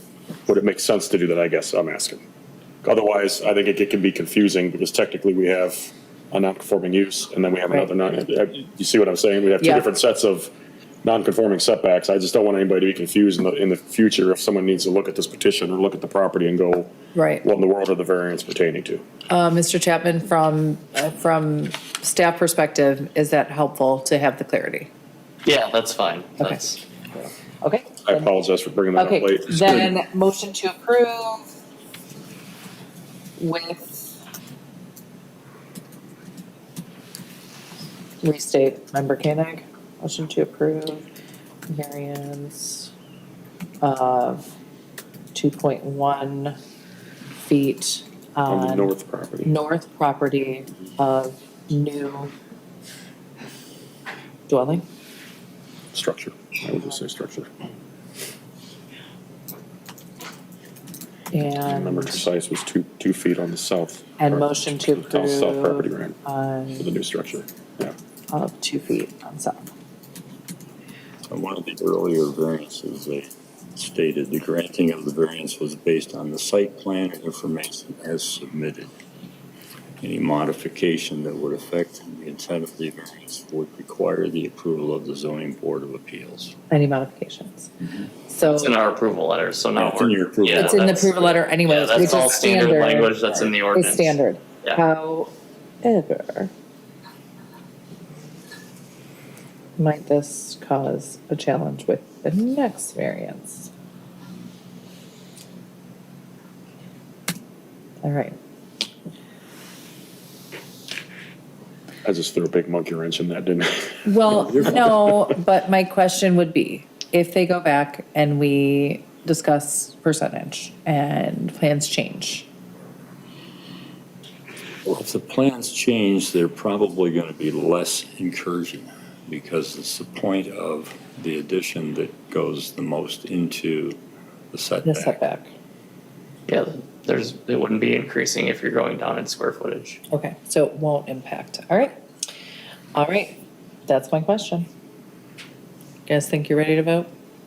Would it make sense to do that, I guess I'm asking? Otherwise, I think it can- can be confusing because technically we have a non-conforming use and then we have Right. another non, you see what I'm saying? We have two Yeah. different sets of non-conforming setbacks. I just don't want anybody to be confused in the, in the future if someone needs to look at this petition or look at the property and go, Right. what in the world are the variants pertaining to? Uh, Mr. Chapman, from, uh, from staff perspective, is that helpful to have the clarity? Yeah, that's fine. Okay. That's, Okay. I apologize for bringing that up Okay, late. then motion to approve with restate, member Koenig, motion to approve variance of two point one feet On the on north property. north property of new dwelling, Structure. I would just say structure. I and, remember precise was two, two feet on the south. and part- motion to south- South property, approve right, on for the new structure, yeah. of two feet on south. Uh, One of the earlier variances, they stated the granting of the variance was based on the site plan and information as submitted. Any modification that would affect the intent of the variance would require the approval of the zoning board of appeals. Any modifications? Mm-hmm. So it's in our approval letter, so now It's in we're. your approval. yeah, it's in the that's- approval letter Yeah, anyway, which that's all is standard standard. language that's in the It's ordinance. standard. Yeah. However, might this cause a challenge with the next variance? All right, I just threw a big monkey wrench in that, didn't I? Well, no, but my question would be, if they go back and we discuss percentage and plans change, Well, if the plans change, they're probably going to be less incursion because it's the point of the addition that goes the most into the the setback. setback, Yeah, there's, it wouldn't be increasing if you're going down in square footage. okay, so it won't impact, all right? All right, that's my question. Guys think you're ready to vote?